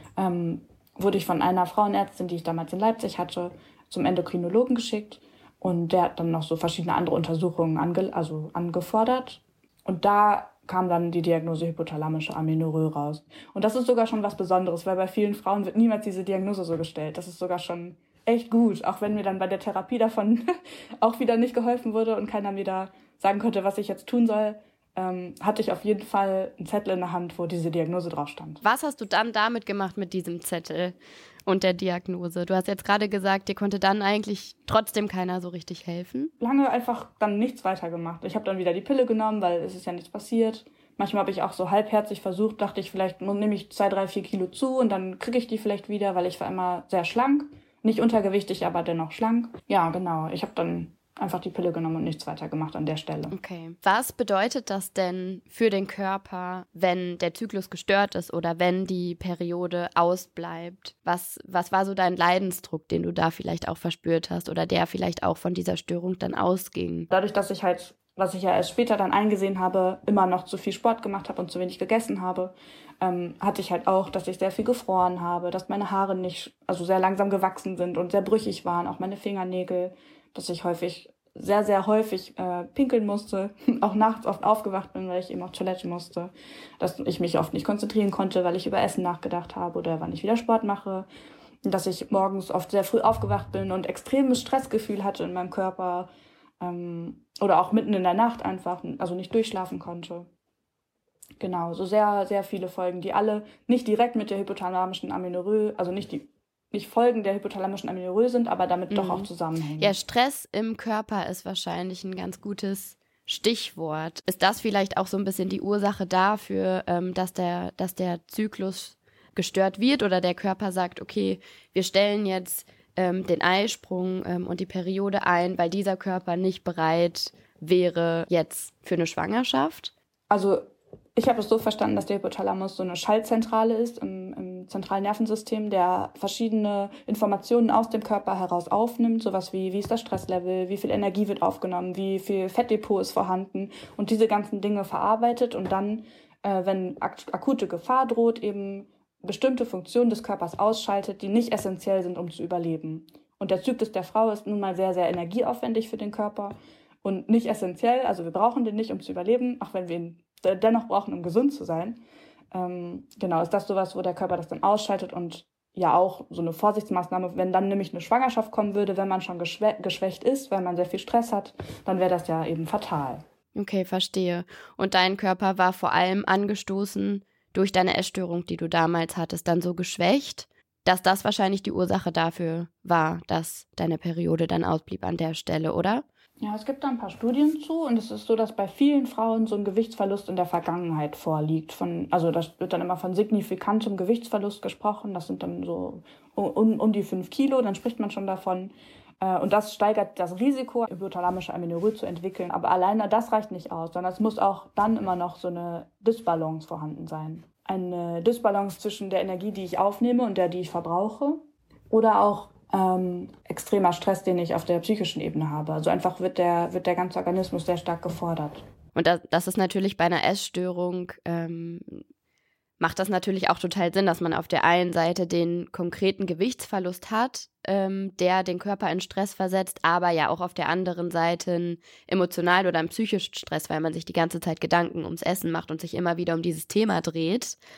ähm, wurde ich von einer Frauenärztin, die ich damals in Leipzig hatte, zum Endokrinologen geschickt und der hat dann noch so verschiedene andere Untersuchungen ange also angefordert. Und da kam dann die Diagnose hypothalamische Amenorrhoe raus. Und das ist sogar schon was Besonderes, weil bei vielen Frauen wird niemals diese Diagnose so gestellt. Das ist sogar schon echt gut, auch wenn mir dann bei der Therapie davon auch wieder nicht geholfen wurde und keiner mir da sagen konnte, was ich jetzt tun soll, ähm, hatte ich auf jeden Fall einen Zettel in der Hand, wo diese Diagnose drauf stand. Was hast du dann damit gemacht mit diesem Zettel? Und der Diagnose? Du hast jetzt gerade gesagt, dir konnte dann eigentlich trotzdem keiner so richtig helfen. Lange einfach dann nichts weiter gemacht. Ich habe dann wieder die Pille genommen, weil es ist ja nichts passiert. Manchmal habe ich auch so halbherzig versucht, dachte ich, vielleicht nehme ich zwei, drei, vier Kilo zu und dann kriege ich die vielleicht wieder, weil ich war immer sehr schlank. Nicht untergewichtig, aber dennoch schlank. Ja, genau. Ich habe dann einfach die Pille genommen und nichts weiter gemacht an der Stelle. Okay. Was bedeutet das denn für den Körper, wenn der Zyklus gestört ist oder wenn die Periode ausbleibt? Was, was war so dein Leidensdruck, den du da vielleicht auch verspürt hast oder der vielleicht auch von dieser Störung dann ausging? Dadurch, dass ich halt was ich ja erst später dann eingesehen habe, immer noch zu viel Sport gemacht habe und zu wenig gegessen habe, ähm, hatte ich halt auch, dass ich sehr viel gefroren habe, dass meine Haare nicht, also sehr langsam gewachsen sind und sehr brüchig waren, auch meine Fingernägel dass ich häufig, sehr, sehr häufig äh, pinkeln musste, auch nachts oft aufgewacht bin, weil ich eben auf Toilette musste, dass ich mich oft nicht konzentrieren konnte, weil ich über Essen nachgedacht habe oder wann ich wieder Sport mache, dass ich morgens oft sehr früh aufgewacht bin und extremes Stressgefühl hatte in meinem Körper. Ähm, oder auch mitten in der Nacht einfach, also nicht durchschlafen konnte. Genau, so sehr, sehr viele Folgen, die alle nicht direkt mit der hypothalamischen Amenorrhoe, also nicht die nicht Folgen der hypothalamischen Amenorrhoe sind, aber damit mhm. doch auch zusammenhängen. Ja, Stress im Körper ist wahrscheinlich ein ganz gutes Stichwort. Ist das vielleicht auch so ein bisschen die Ursache dafür, ähm, dass, der, dass der Zyklus gestört wird oder der Körper sagt, okay, wir stellen jetzt ähm, den Eisprung ähm, und die Periode ein, weil dieser Körper nicht bereit wäre jetzt für eine Schwangerschaft? Also ich habe es so verstanden, dass der Hypothalamus so eine Schaltzentrale ist im, im zentralen Nervensystem, der verschiedene Informationen aus dem Körper heraus aufnimmt, sowas wie wie ist das Stresslevel, wie viel Energie wird aufgenommen, wie viel Fettdepot ist vorhanden und diese ganzen Dinge verarbeitet und dann, äh, wenn ak akute Gefahr droht, eben bestimmte Funktionen des Körpers ausschaltet, die nicht essentiell sind, um zu überleben. Und der Zyklus der Frau ist nun mal sehr, sehr energieaufwendig für den Körper und nicht essentiell. Also wir brauchen den nicht, um zu überleben, auch wenn wir ihn dennoch brauchen, um gesund zu sein. Ähm, genau, ist das sowas, wo der Körper das dann ausschaltet und ja auch so eine Vorsichtsmaßnahme, wenn dann nämlich eine Schwangerschaft kommen würde, wenn man schon geschwä geschwächt ist, weil man sehr viel Stress hat, dann wäre das ja eben fatal. Okay, verstehe. Und dein Körper war vor allem angestoßen durch deine Essstörung, die du damals hattest, dann so geschwächt, dass das wahrscheinlich die Ursache dafür war, dass deine Periode dann ausblieb an der Stelle, oder? Ja, es gibt da ein paar Studien zu und es ist so, dass bei vielen Frauen so ein Gewichtsverlust in der Vergangenheit vorliegt. Von, also da wird dann immer von signifikantem Gewichtsverlust gesprochen. Das sind dann so um, um die fünf Kilo, dann spricht man schon davon. Äh, und das steigert das Risiko, hypothalamische Amenorrhoe zu entwickeln. Aber alleine das reicht nicht aus, sondern es muss auch dann immer noch so eine Dysbalance vorhanden sein. Eine Dysbalance zwischen der Energie, die ich aufnehme und der, die ich verbrauche. Oder auch ähm, extremer Stress, den ich auf der psychischen Ebene habe. Also einfach wird der, wird der ganze Organismus sehr stark gefordert. Und das, ist natürlich bei einer Essstörung ähm, macht das natürlich auch total Sinn, dass man auf der einen Seite den konkreten Gewichtsverlust hat, ähm, der den Körper in Stress versetzt, aber ja auch auf der anderen Seite einen emotionalen oder einen psychischen Stress, weil man sich die ganze Zeit Gedanken ums Essen macht und sich immer wieder um dieses Thema dreht.